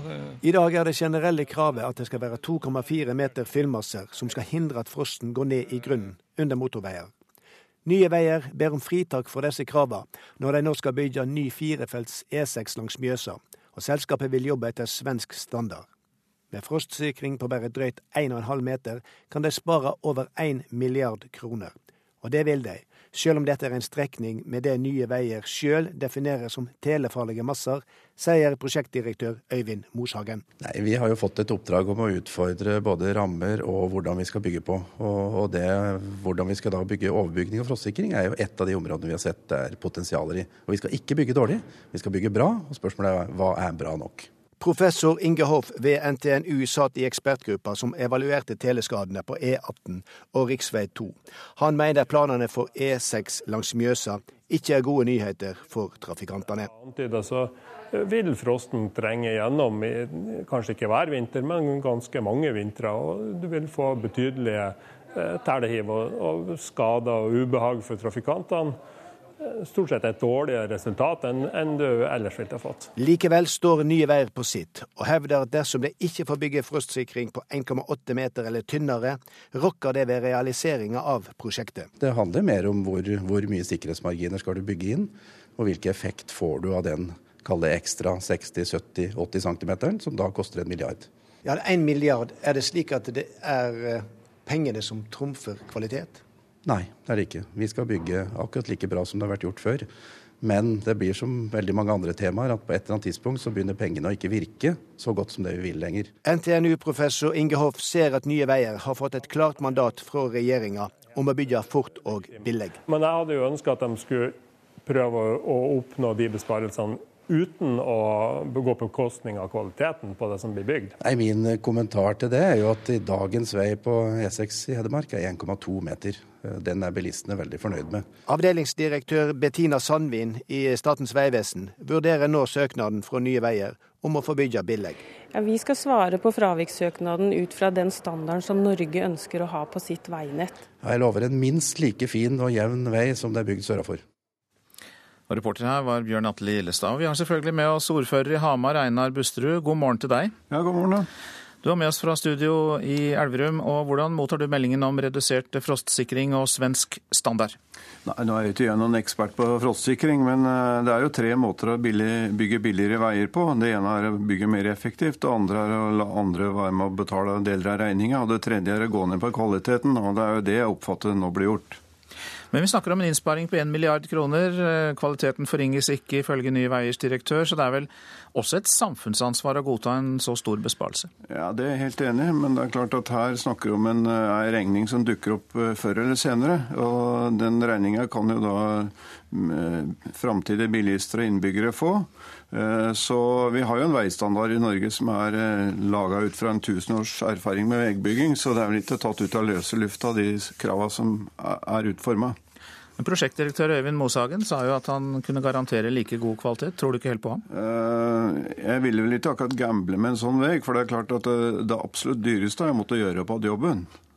I dag er det generelle kravet at det skal være 2,4 meter fyllmasser som skal hindre at frosten går ned i grunnen under motorveier. Nye Veier ber om fritak for disse kravene når de nå skal bygge ny firefelts E6 langs Mjøsa, og selskapet vil jobbe etter svensk standard. Med frostsikring på bare drøyt 1,5 meter kan de spare over 1 milliard kroner. Og det vil de, selv om dette er en strekning med det Nye Veier sjøl definerer som telefarlige masser, sier prosjektdirektør Øyvind Moshagen. Nei, Vi har jo fått et oppdrag om å utfordre både rammer og hvordan vi skal bygge på. Og, det, Hvordan vi skal da bygge overbygning og frostsikring er jo et av de områdene vi har sett det er potensialer i. Og Vi skal ikke bygge dårlig, vi skal bygge bra. og Spørsmålet er hva er bra nok. Professor Inge Hoff ved NTNU satt i ekspertgruppa som evaluerte teleskadene på E18 og rv. 2. Han mener planene for E6 langs Mjøsa ikke er gode nyheter for trafikantene. Så vil frosten trenge gjennom, kanskje ikke hver vinter, men ganske mange vintre. Og du vil få betydelige eh, telehiv og skader og ubehag for trafikantene stort sett et dårligere resultat enn, du ellers ville ha fått. Likevel står Nye Veier på sitt, og hevder at dersom det ikke får bygge frostsikring på 1,8 meter eller tynnere, rokker det ved realiseringa av prosjektet. Det handler mer om hvor, hvor mye sikkerhetsmarginer skal du bygge inn, og hvilken effekt får du av den kall ekstra 60-70-80 cm, som da koster en milliard. Ja, en milliard. Er det slik at det er eh, pengene som trumfer kvalitet? Nei, det er det ikke. Vi skal bygge akkurat like bra som det har vært gjort før. Men det blir som veldig mange andre temaer, at på et eller annet tidspunkt så begynner pengene å ikke virke så godt som det vi vil lenger. NTNU-professor Inge Hoff ser at Nye Veier har fått et klart mandat fra regjeringa om å bygge fort og billig. Men jeg hadde jo ønska at de skulle prøve å oppnå de besparelsene uten å gå på bekostning av kvaliteten på det som blir bygd. Nei, Min kommentar til det er jo at dagens vei på E6 i Hedmark er 1,2 meter. Den er bilistene veldig fornøyd med. Avdelingsdirektør Bettina Sandvin i Statens vegvesen vurderer nå søknaden fra Nye Veier om å få bygge billig. Ja, vi skal svare på fravikssøknaden ut fra den standarden som Norge ønsker å ha på sitt veinett. Jeg lover en minst like fin og jevn vei som det er bygd sørafor. Og Reporter her var Bjørn Atle Gillestad. Vi har selvfølgelig med oss ordfører i Hamar, Einar Busterud. God morgen til deg. Ja, god morgen. da. Du er med oss fra studio i Elverum. og Hvordan mottar du meldingen om redusert frostsikring og svensk standard? Nei, Nå er jeg ikke noen ekspert på frostsikring, men eh, det er jo tre måter å billig, bygge billigere veier på. Det ene er å bygge mer effektivt, det andre er å la andre være med å betale deler av regninga, og det tredje er å gå ned på kvaliteten. og Det er jo det jeg oppfatter nå blir gjort. Men vi snakker om en innsparing på 1 milliard kroner. Kvaliteten forringes ikke ifølge Nye Veiers direktør, så det er vel også et samfunnsansvar å godta en så stor besparelse? Ja, Det er jeg helt enig i, men det er klart at her snakker vi om en, en regning som dukker opp før eller senere. Og den regninga kan jo da framtidige bilister og innbyggere få. Så vi har jo en veistandard i Norge som er laga ut fra en tusenårs erfaring med veibygging, så det er vel ikke tatt ut av løse lufta de krava som er utforma. Prosjektdirektør Øyvind Moshagen sa jo at han kunne garantere like god kvalitet. Tror du ikke helt på ham? Jeg ville vel ikke akkurat gamble med en sånn vei, for det er klart at det, det absolutt dyreste har jeg måttet gjøre på jobben.